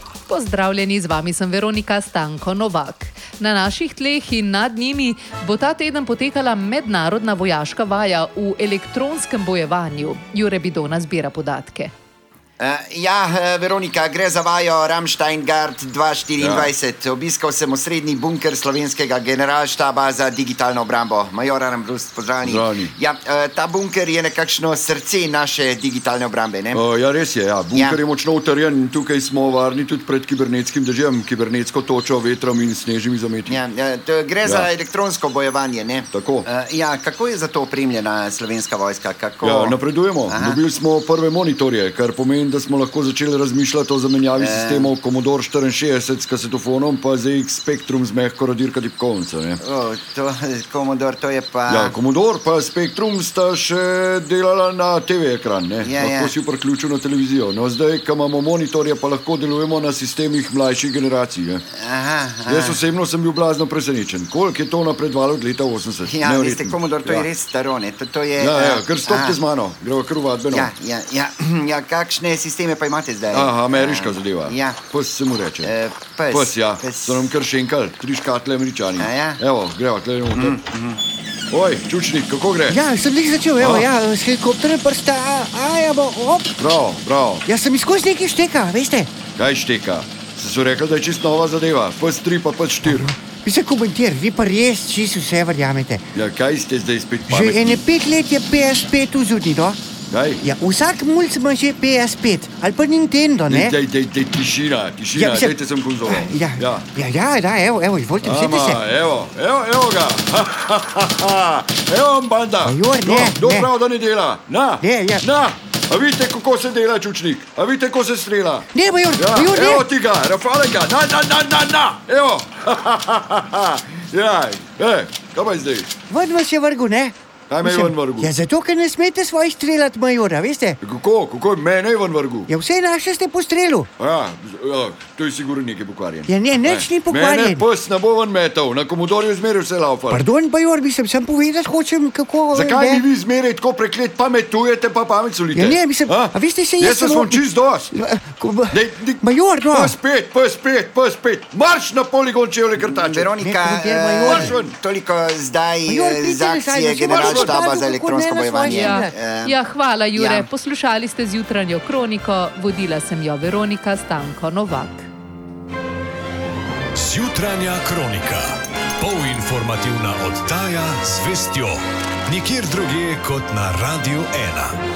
Pozdravljeni, z vami sem Veronika Stanko Novak. Na naših tleh in nad njimi bo ta teden potekala mednarodna vojaška vaja v elektronskem bojevanju. Jure Bidona zbira podatke. Eh, Ja, eh, Veronika, gre za vajo Ramsteingard 2024. Ja. Obiskal sem osrednji bunker slovenskega generalštaba za digitalno obrambo, major Armbrust, pozdravljeni. Pozdravljeni. Ja, eh, ta bunker je nekakšno srce naše digitalne obrambe. Ne? Uh, ja, res je. Ja. Bunker Ja. ja. je močno utrjen in tukaj smo varni tudi pred kibernetskim dežjem, kibernetsko točo, vetrom in snežnimi zameti. Ja, ja, to gre ja. za Ja. elektronsko bojevanje. Ne? Tako. Eh, Ja, kako je za to opremljena slovenska vojska? Kako... Ja, napredujemo. Aha. Aha. Dobili smo prve monitorje, kar pomeni, da smo lahko začeli razmišljati o zamenjavi e. Ja. sistemov Commodore 64 s kasetofonom, pa ZX Spectrum z mehko radirka tipkovnice. ne. O, to, Komodor, to je pa. Ja, Commodore pa Spectrum sta še delala na TV ekran, ne? Ja, ja. lahko si jo priključil na televizijo. No, zdaj, ko imamo monitorje, pa lahko delujemo na sistemih mlajših generacij. Ne? Aha, aha. Jaz osebno sem bil blazno presenečen, koliko je to napredovalo od leta 80. Ja, Neverjetno. veste, komodor, to ja. je res staro. ne, To, to je, Ja, ja, eh, kar stopite aha. z mano, gremo kar v vadbeno. Ja, ja, ja, ja, kakšne sisteme pa imate zdaj? Aha, ameriška A, zadeva. Ja. Pes se mu reče. E, pes, pes, ja. pes. So nam kar šenkali, tri škatle američani. A ja? Mhm, Evo, greva, gledamo. Mm -hmm. Oj, čučnik, kako gre? Ja, sem jih začel, evo, A. ja, s helikopterjem prsta, a, a ja, bo, op. Bravo, bravo. Jaz sem izkušnja nekaj šteka, veste. Kaj šteka? Se so rekli, da je čist nova zadeva, pes 3 pa pes 4. Vi se komentirate, vi pa res čisto vse verjamete. Ja, kaj ste zdaj spet Že pametni? ene pet let je PS5 v zudi, no? Kaj? Ja, vsak mulj ima že PS5 ali pa Nintendo, Dej, ne? dej, dej, dej, tišina, tišina, Ja, ja, mislim- dajte sem konzolo. Ja, ja, ja, da, evo, evo, izvolite, sedite se. Ama, evo, evo, evo ga. evo vam banda. A joj, no, ne, kdo ne. prav, da ne dela? Na, Ne, ja. na. A vidite, kako se dela čučnik? A vidite, kako se strela? Ne, major, Ja, major, ne. evo ti ga, rafalega, na, na, na, na, na. Evo. ja, e, kaj pa je zdaj? Ven vas je vrgu, ne? Kaj me je Mislim, ven vrgel? Ja, zato, ker ne smete svojih streljati, majora, veste. Kako, kako je mene je ven vrgu? Ja, vse naše ste postrelu. Ja, z- ja, to je sigurno nekaj pokvarjen. Ja, ne, nič E, ni pokvarjen. Mene pes ne bo ven metal, na komodorju zmeraj vse laufa. Pardon, major, mislim, sem povedal, hočem kako. Zakaj ne? mi vi zmeraj tako preklet pametujete, pa pamet solite? Ja, ne, mislim, a veste, se jaz Jaz sem samo- vam čist dost. Ma- ko bo- Dej, dej, Major, no. Pa spet, pa spet, pa spet. Marš na poligon, če jo le krtače. Veronika, Ne, kjer eh, major. Marš ven. toliko zdaj Major, eh, pridite z nazaj, da akcije se bomo generalštaba razpadli, za kako elektronsko ne na svoje bojevanje. Ja, Eh, ja, hvala, Jure. ja. Poslušali ste z jutranjo kroniko, vodila sem jo Veronika Stanko Novak. Zjutranja kronika. Polinformativna oddaja z vestjo. Nikjer drugje kot na Radiu